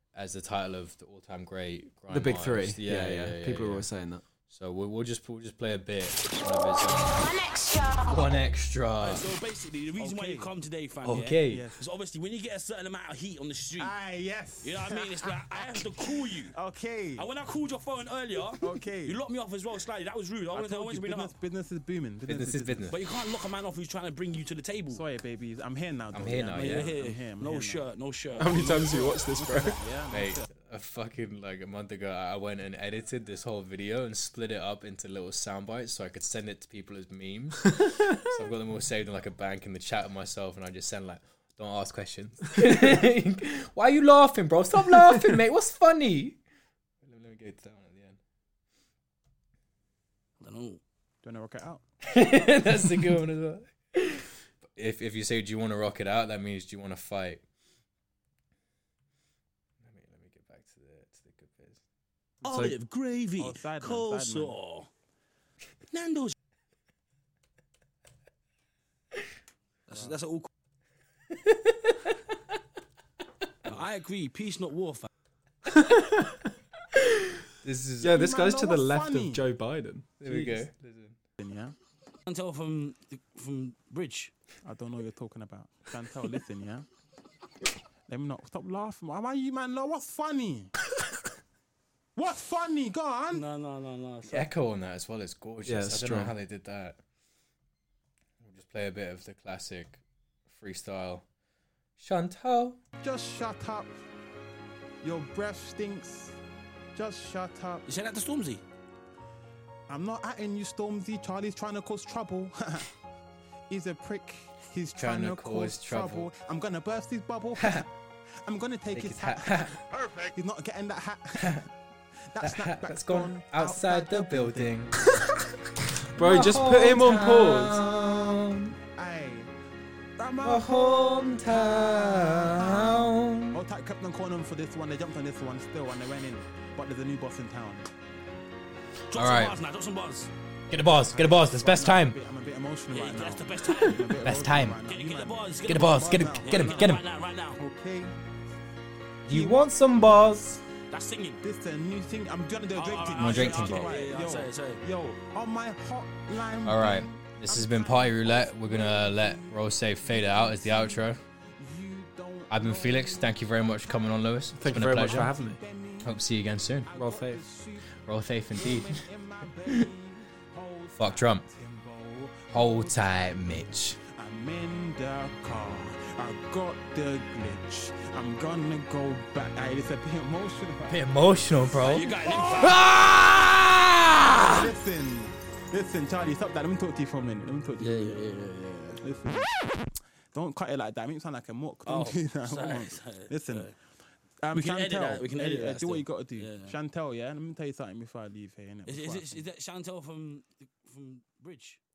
as the title of the all-time great. grime The big three. artist. Yeah, yeah. People are always saying that. So we'll, we'll just we'll just play a bit. Of his, One extra. one extra. So basically, the reason why you come today, fam, Okay. yeah, is obviously when you get a certain amount of heat on the street, Aye, yes. you know what I mean? It's like I have to call you. Okay. And when I called your phone earlier, Okay. you locked me off as well slightly. That was rude. I I wanted to, I wanted you, to bring business, up. business is booming. Business is business. But you can't lock a man off who's trying to bring you to the table. Sorry, baby. I'm here now. I'm though. here now, I'm yeah. You're here. I'm here. I'm no here now. shirt, no shirt. How many times have you watched this, bro? Yeah. Mate, here. A fucking like a month ago, I went and edited this whole video and split it up into little sound bites so I could send it to people as memes. so I've got them all saved in like a bank in the chat of myself, and I just send like, "Don't ask questions." Why are you laughing, bro? Stop laughing, mate. What's funny? Let me, let me get down at the end. I don't know. Do you want to rock it out? That's the good one as well. If if you say, "Do you want to rock it out?" That means, "Do you want to fight?" Let me let me get back to the to the good bits. Olive, gravy, Oh, sideman, coleslaw, Nando's. That's, that's all. I agree. Peace, not war, fam. This is Yeah, this Man, goes to the left funny? of Joe Biden. There we go. Listen. Yeah. I can tell from from Bridge. I don't know what you're talking about. Chantel, listen, yeah. Let me not stop laughing. Why are you, man? No, what's funny? What's funny? Go on. No, no, no, no. The echo on that as well is gorgeous. Yeah, I don't know how they did that. We'll just play a bit of the classic freestyle. Chantal. Just shut up. Your breath stinks. Just shut up. You say that to Stormzy? I'm not atting you, Stormzy. Charlie's trying to cause trouble. He's a prick. He's trying, to cause, trouble. I'm gonna burst his bubble. I'm gonna take, Take his his hat. hat. He's not getting that hat. That That hat snapback's that's gone outside the building. Bro, just put him on pause. Aye. My hometown. Old Tight kept on calling them for this one. They jumped on this one still and they went in. But there's a new boss in town. Drop All some bars now. Drop some bars. Get the boss. Get the boss. It's best time. I'm a bit emotional Yeah, right now. that's the best time. I'm a Best time. Get, get the man. bars. Get the boss. Get him. Get him. Get him. Right now, right now. Okay. You want some boss? That's singing. This is a new thing. I'm gonna do a Oh, Drake oh, thing. Oh, oh, right, No, Drake thing, bro. yeah, yeah, Yo. Sorry, sorry. Yo, on my hotline. All right. This has been trying Party Roulette. We're gonna let Roll Safe out as the outro. I've been Felix. Thank you very much for coming on, Lewis. It's Thank you been a very much pleasure. for having me. Hope to see you again soon. Roll safe. Roll safe indeed. Fuck Trump. Hold tight, Mitch. I'm I'm in the car. I got the glitch. I'm gonna go back. Hey, it's a bit emotional. Bit emotional, bro. You got. Ah! Listen, listen, Charlie, stop that. Let me talk to you for a minute. Let me talk to Yeah, you. yeah, yeah, yeah, yeah. Listen. Don't cut it like that. Make me sound like a mock. Don't Oh, do that. Sorry, sorry, Listen. sorry. Um, We can Chantel, edit that, we can edit that Do what you got to do. Yeah, yeah. Chantel, yeah. Let me tell you something before I leave here. Innit? Is, is, it, is that Chantel from from Bridge?